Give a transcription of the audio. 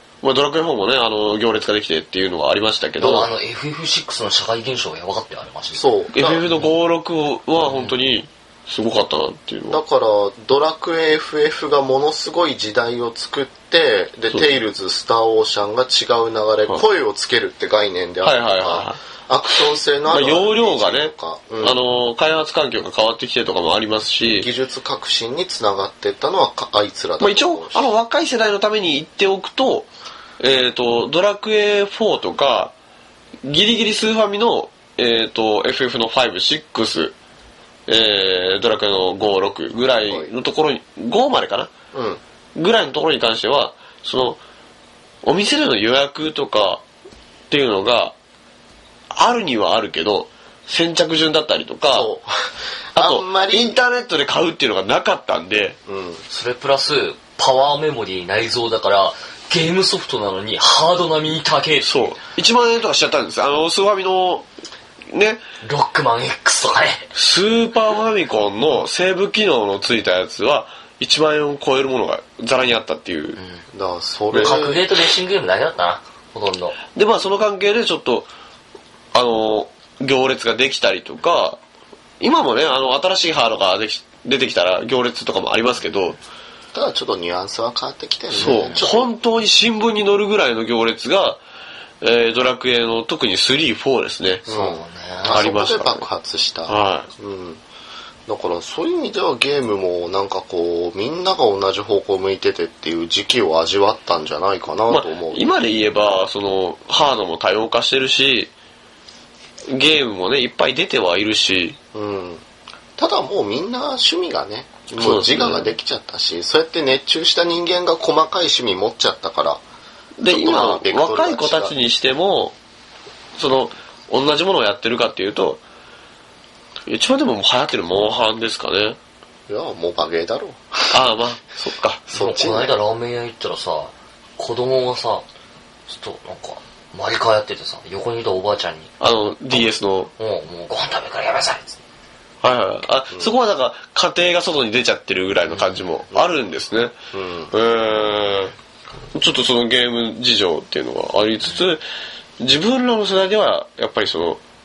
まあ、ドラクエ4もね、あの、行列ができてっていうのがありましたけどうあど、の FF6 の社会現象がやばかったよ、あれマジで。そうだ FF の56は本当にすごかったなっていうのはだからドラクエ FF がものすごい時代を作ってでそうテイルズスターオーシャンが違う流れはい声をつけるって概念であるとはいはいはいはいかアクション性のまああ、る容量がね RPG とか、うんあの開発環境が変わってきてとかもあります技し、術革新につながっていったのはかあいつらだとまあ、思う一し応あの若い世代のために言っておくと,、えー、とドラクエ4とかギリギリスーファミの、えー、と FF の56、えー、ドラクエの56ぐらいのところに、5までかなうんぐらいのところに関してはそのお店での予約とかっていうのがあるにはあるけど先着順だったりとかそうああとんまインりターネットで買うっていうのがなかったんで、うんそれプラス、パワーメモリー内蔵だから、ゲームソフトなのにハード並みに高え。そう。1万円とかしちゃったんです。あの、スーファミの、ね、ロックマン X とかね。スーパーファミコンのセーブ機能のついたやつは、1万円を超えるものがザラにあったっていう。だからそれ格ゲーとレーシングゲームだけだったな、ほとんど。で、まあその関係でちょっと、あの、行列ができたりとか、今もね、あの、新しいハードができ出てきたら行列とかもありますけど、ただちょっとニュアンスは変わってきてるねそう、ちょ本当に新聞に載るぐらいの行列が、えードラクエの特に3、4ですね。うんそうねあありましたそこで爆発した、は。うん、だからそういう意味ではゲームもなんかこうみんなが同じ方向向いててっていう時期を味わったんじゃないかないまあと思う、、今で言えば、その、ハードも多様化してるし、ゲームもね、いっぱい出てはいるし、うん、ただもうみんな趣味がねそもううです自ね我ができちゃったしそう,、やって熱中した人間が細かい趣味持っちゃったからで、ちょっとま今あ、ベクトルが若違うい子たちにしても、その、同じものをやってるかっていうと、一番でも流行ってるモンハンですかね。いやもうバゲーだろああ、まあ、そっか。そっちこのね間ラーメン屋行ったらさ、子供がさ、ちょっとなんか、マリカーやっててさ、横にいたおばあちゃんに、あの、DS の。もう、もうご飯食べるからやめなさいっつってはいはいはい。あ、そこはなんか、家庭が外に出ちゃってるぐらいの感じもあるんですね。ううんえー、ちょっとそのゲーム事情っていうのがありつつ、自分らの世代では、やっぱりその、